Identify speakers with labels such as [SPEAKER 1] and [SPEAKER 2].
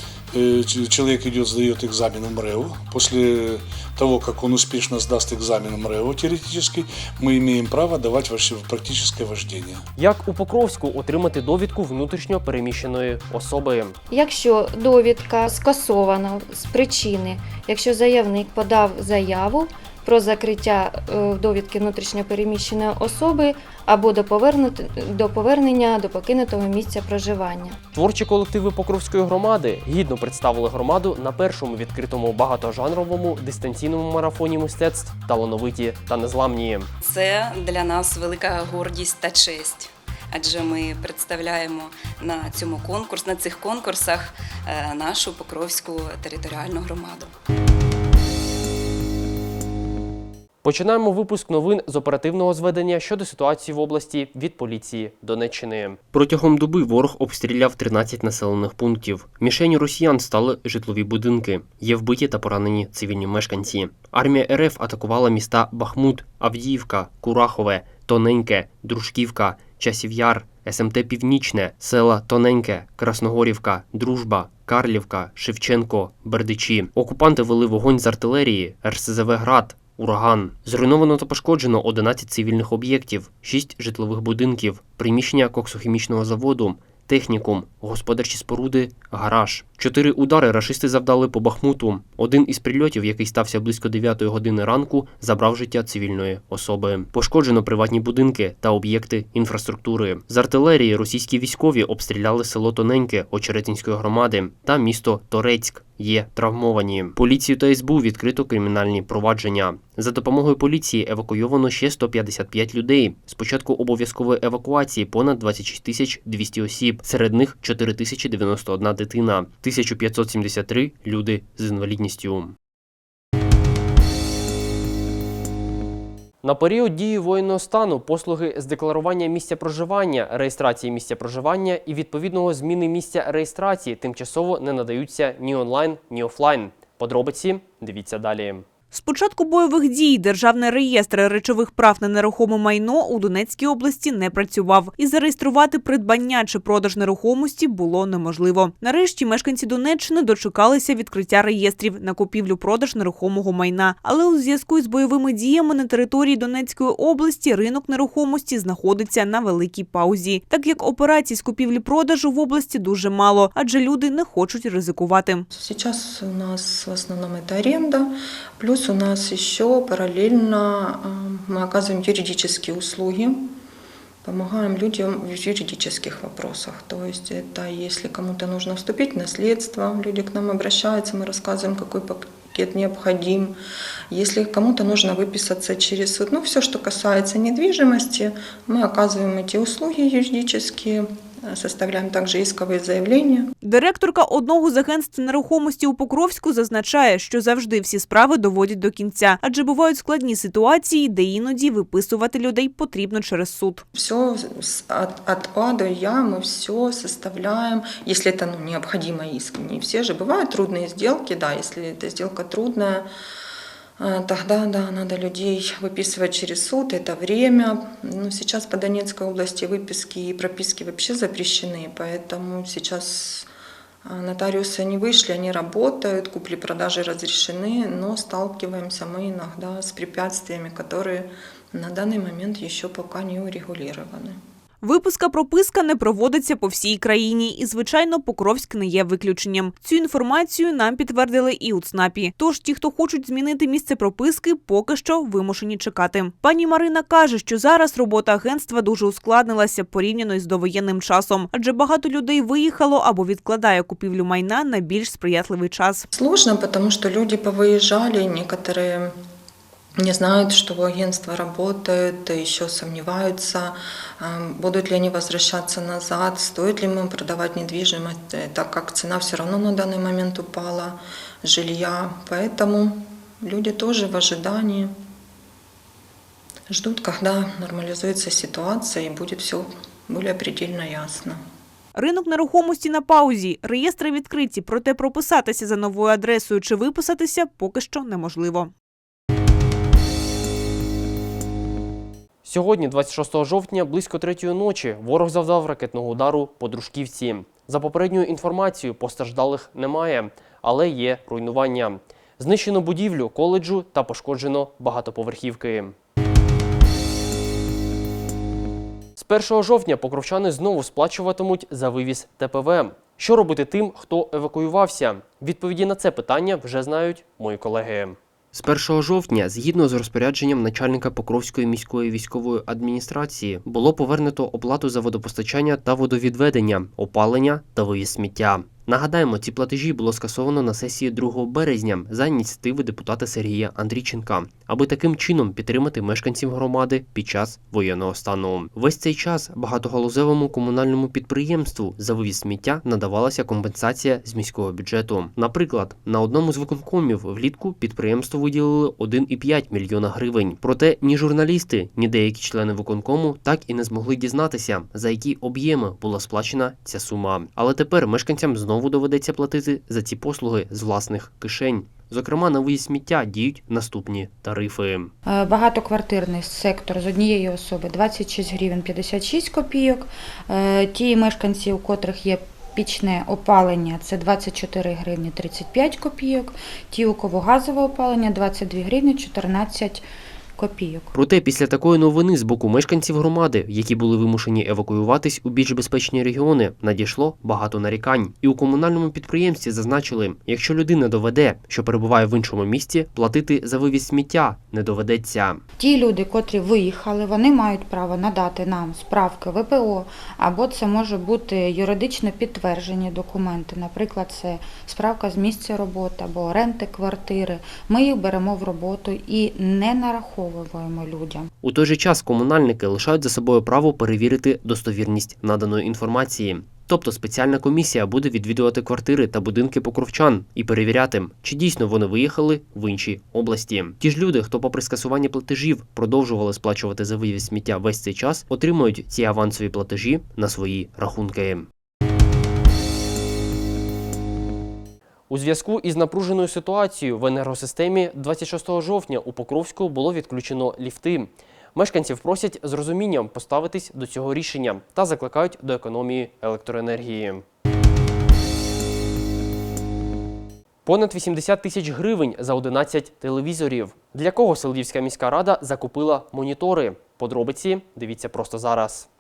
[SPEAKER 1] Е, человек идет, сдает экзамен МРЭО. После того, как он успешно сдаст экзамен МРЭО теоретический, мы имеем право давать практическое вождение.
[SPEAKER 2] Як у Покровську отримати довідку внутрішньо переміщеної особи?
[SPEAKER 3] Якщо довідка скасована з причини, якщо заявник подав заяву, про закриття е, довідки внутрішньопереміщеної особи або до, повернути, до повернення до покинутого місця проживання.
[SPEAKER 2] Творчі колективи Покровської громади гідно представили громаду на першому відкритому багатожанровому дистанційному марафоні мистецтв талановиті та незламні.
[SPEAKER 4] Це для нас велика гордість та честь. Адже ми представляємо на цьому конкурс, на цих конкурсах е, нашу Покровську територіальну громаду.
[SPEAKER 2] Починаємо випуск новин з оперативного зведення щодо ситуації в області від поліції Донеччини. Протягом доби ворог обстріляв 13 населених пунктів. Мішенью росіян стали житлові будинки. Є вбиті та поранені цивільні мешканці. Армія РФ атакувала міста Бахмут, Авдіївка, Курахове, Тоненьке, Дружківка, Часів Яр, СМТ Північне, села Тоненьке, Красногорівка, Дружба, Карлівка, Шевченко, Бердичі. Окупанти вели вогонь з артилерії, РСЗВ Град, Ураган. Зруйновано та пошкоджено 11 цивільних об'єктів, 6 житлових будинків, приміщення коксохімічного заводу, технікум, господарчі споруди, гараж. Чотири удари рашисти завдали по Бахмуту. Один із прильотів, який стався близько 9 години ранку, забрав життя цивільної особи. Пошкоджено приватні будинки та об'єкти інфраструктури. З артилерії російські військові обстріляли село Тоненьке Очеретинської громади та місто Торецьк. Є травмовані. Поліцію та СБУ відкрито кримінальні провадження. За допомогою поліції евакуйовано ще 155 людей. З початку обов'язкової евакуації понад 26 тисяч 200 осіб. Серед них 4091 дитина, 1573 люди з інвалідністю. На період дії воєнного стану послуги з декларування місця проживання, реєстрації місця проживання і відповідного зміни місця реєстрації тимчасово не надаються ні онлайн, ні офлайн. Подробиці дивіться далі.
[SPEAKER 5] З початку бойових дій державний реєстр речових прав на нерухоме майно у Донецькій області не працював, і зареєструвати придбання чи продаж нерухомості було неможливо. Нарешті мешканці Донеччини дочекалися відкриття реєстрів на купівлю-продаж нерухомого майна. Але у зв'язку із бойовими діями на території Донецької області ринок нерухомості знаходиться на великій паузі, так як операцій з купівлі-продажу в області дуже мало, адже люди не хочуть ризикувати.
[SPEAKER 6] Сейчас у нас в основном это аренда, плюс у нас еще параллельно э, мы оказываем юридические услуги, помогаем людям в юридических вопросах. То есть это если кому-то нужно вступить в наследство, люди к нам обращаются, мы рассказываем, какой пакет необходим. Если кому-то нужно выписаться через суд, ну все, что касается недвижимости, мы оказываем эти услуги юридические, составляем также исковые заявления.
[SPEAKER 5] Директорка одного з агентств нерухомості у Покровську зазначає, що завжди всі справи доводять до кінця, адже бувають складні ситуації, де іноді виписувати людей потрібно через суд.
[SPEAKER 6] Все от А до Я ми все составляем, если это ну, необходимо иск. Не всі ж бувають трудные сделки, да, если эта сделка трудная, Тогда, да, надо людей выписывать через суд, это время. Но сейчас по Донецкой области выписки и прописки вообще запрещены, поэтому сейчас нотариусы не вышли, они работают, купли-продажи разрешены, но сталкиваемся мы иногда с препятствиями, которые на данный момент еще пока не урегулированы.
[SPEAKER 5] Випуска прописка не проводиться по всій країні, і звичайно, Покровськ не є виключенням. Цю інформацію нам підтвердили і у ЦНАПі. Тож ті, хто хочуть змінити місце прописки, поки що вимушені чекати. Пані Марина каже, що зараз робота агентства дуже ускладнилася порівняно із довоєнним часом, адже багато людей виїхало або відкладає купівлю майна на більш сприятливий час.
[SPEAKER 6] Сложно, потому что люди повыезжали, некоторые не знают, что агентство работает, еще сомневаются, будут ли они возвращаться назад, стоит ли им продавать недвижимость, э, так как цена все равно на данный момент упала, жилья. Поэтому люди тоже в ожидании ждут, когда нормализуется ситуация и будет все более предельно ясно.
[SPEAKER 5] Ринок нерухомості на паузі, реєстри відкриті, проте прописатися за новою адресою чи виписатися поки що неможливо.
[SPEAKER 2] Сьогодні, 26 жовтня, близько третьої ночі, ворог завдав ракетного удару по Дружківці. За попередньою інформацією, постраждалих немає, але є руйнування. Знищено будівлю коледжу та пошкоджено багатоповерхівки. З 1 жовтня покровчани знову сплачуватимуть за вивіз ТПВ. Що робити тим, хто евакуювався? Відповіді на це питання вже знають мої колеги. З 1 жовтня, згідно з розпорядженням начальника Покровської міської військової адміністрації, було повернуто оплату за водопостачання та водовідведення, опалення та вивіз сміття. Нагадаємо, ці платежі було скасовано на сесії 2 березня за ініціативи депутата Сергія Андрійченка, аби таким чином підтримати мешканців громади під час воєнного стану. Весь цей час багатогалузевому комунальному підприємству за вивіз сміття надавалася компенсація з міського бюджету. Наприклад, на одному з виконкомів влітку підприємству виділили 1,5 мільйона гривень. Проте ні журналісти, ні деякі члени виконкому так і не змогли дізнатися, за які об'єми була сплачена ця сума. Але тепер мешканцям знову доведеться платити за ці послуги з власних кишень. Зокрема, на виїзд сміття діють наступні тарифи.
[SPEAKER 7] Е, Багатоквартирний сектор з однієї особи 26 гривень 56 копійок. Е, Ті мешканці, у котрих є пічне опалення, це 24 гривні 35 копійок. Ті, у кого газове опалення, 22 гривні 14 копійок.
[SPEAKER 2] Проте після такої новини з боку мешканців громади, які були вимушені евакуюватись у більш безпечні регіони, надійшло багато нарікань. І у комунальному підприємстві зазначили, якщо людина доведе, що перебуває в іншому місті, платити за вивіз сміття не доведеться.
[SPEAKER 7] Ті люди, котрі виїхали, вони мають право надати нам справки ВПО, або це може бути юридично підтверджені документи. Наприклад, це справка з місця роботи або оренди квартири. Ми їх беремо в роботу і не нараховуємо людям.
[SPEAKER 2] У той же час комунальники лишають за собою право перевірити достовірність наданої інформації. Тобто спеціальна комісія буде відвідувати квартири та будинки покровчан і перевіряти, чи дійсно вони виїхали в інші області. Ті ж люди, хто попри скасування платежів продовжували сплачувати за вивіз сміття весь цей час, отримують ці авансові платежі на свої рахунки. У зв'язку із напруженою ситуацією в енергосистемі 26 жовтня у Покровську було відключено ліфти. Мешканців просять з розумінням поставитись до цього рішення та закликають до економії електроенергії. Понад 80 тисяч гривень за 11 телевізорів. Для кого Селдівська міська рада закупила монітори? Подробиці дивіться просто зараз.